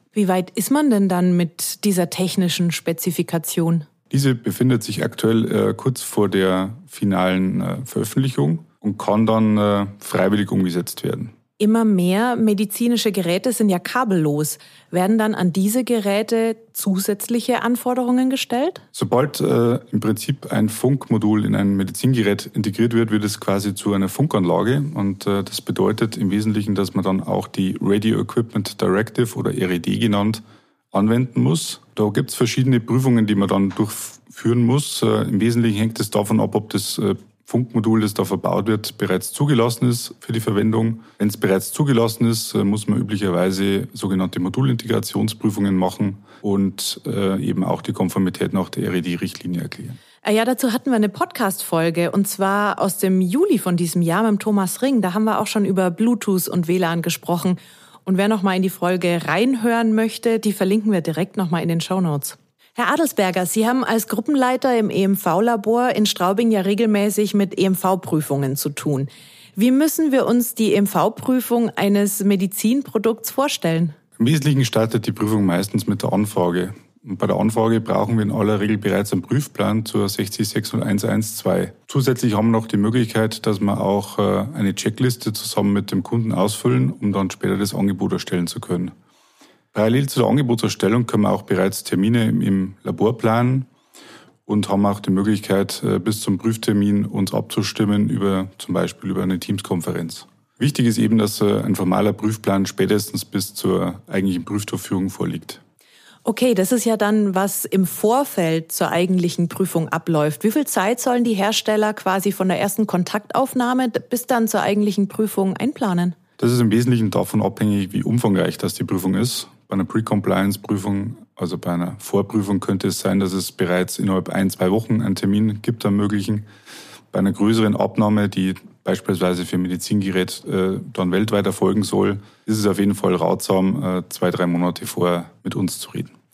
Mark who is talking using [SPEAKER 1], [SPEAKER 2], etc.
[SPEAKER 1] Wie weit ist man denn dann mit dieser technischen Spezifikation?
[SPEAKER 2] Diese befindet sich aktuell äh, kurz vor der finalen äh, Veröffentlichung und kann dann äh, freiwillig umgesetzt werden.
[SPEAKER 1] Immer mehr medizinische Geräte sind ja kabellos. Werden dann an diese Geräte zusätzliche Anforderungen gestellt?
[SPEAKER 2] Sobald äh, im Prinzip ein Funkmodul in ein Medizingerät integriert wird, wird es quasi zu einer Funkanlage. Und äh, das bedeutet im Wesentlichen, dass man dann auch die Radio Equipment Directive oder RED genannt anwenden muss. Da gibt es verschiedene Prüfungen, die man dann durchführen muss. Äh, Im Wesentlichen hängt es davon ab, ob das äh, Funkmodul, das da verbaut wird, bereits zugelassen ist für die Verwendung. Wenn es bereits zugelassen ist, äh, muss man üblicherweise sogenannte Modulintegrationsprüfungen machen und eben auch die Konformität nach der RED-Richtlinie erklären.
[SPEAKER 1] Ja, dazu hatten wir eine Podcast-Folge und zwar aus dem Juli von diesem Jahr mit Thomas Ring. Da haben wir auch schon über Bluetooth und WLAN gesprochen. Und wer noch mal in die Folge reinhören möchte, die verlinken wir direkt noch mal in den Show Notes. Herr Adelsberger, Sie haben als Gruppenleiter im EMV-Labor in Straubing ja regelmäßig mit EMV-Prüfungen zu tun. Wie müssen wir uns die EMV-Prüfung eines Medizinprodukts vorstellen?
[SPEAKER 2] Im Wesentlichen startet die Prüfung meistens mit der Anfrage. Und bei der Anfrage brauchen wir in aller Regel bereits einen Prüfplan zur 6060112. Zusätzlich haben wir noch die Möglichkeit, dass wir auch äh, eine Checkliste zusammen mit dem Kunden ausfüllen, um dann später das Angebot erstellen zu können. Parallel zu der Angebotserstellung können wir auch bereits Termine im Labor planen und haben auch die Möglichkeit, äh, bis zum Prüftermin uns abzustimmen über zum Beispiel über eine Teamskonferenz. Wichtig ist eben, dass äh, ein formaler Prüfplan spätestens bis zur eigentlichen Prüfdurchführung vorliegt.
[SPEAKER 1] Okay, das ist ja dann, was im Vorfeld zur eigentlichen Prüfung abläuft. Wie viel Zeit sollen die Hersteller quasi von der ersten Kontaktaufnahme bis dann zur eigentlichen Prüfung einplanen?
[SPEAKER 2] Das ist im Wesentlichen davon abhängig, wie umfangreich das die Prüfung ist. Bei einer Pre-Compliance-Prüfung, also bei einer Vorprüfung, könnte es sein, dass es bereits innerhalb ein, zwei Wochen einen Termin gibt, am möglichen. Bei einer größeren Abnahme, die beispielsweise für Medizingerät äh, dann weltweit erfolgen soll, ist es auf jeden Fall ratsam, äh, zwei, drei Monate vorher mit uns zu reden.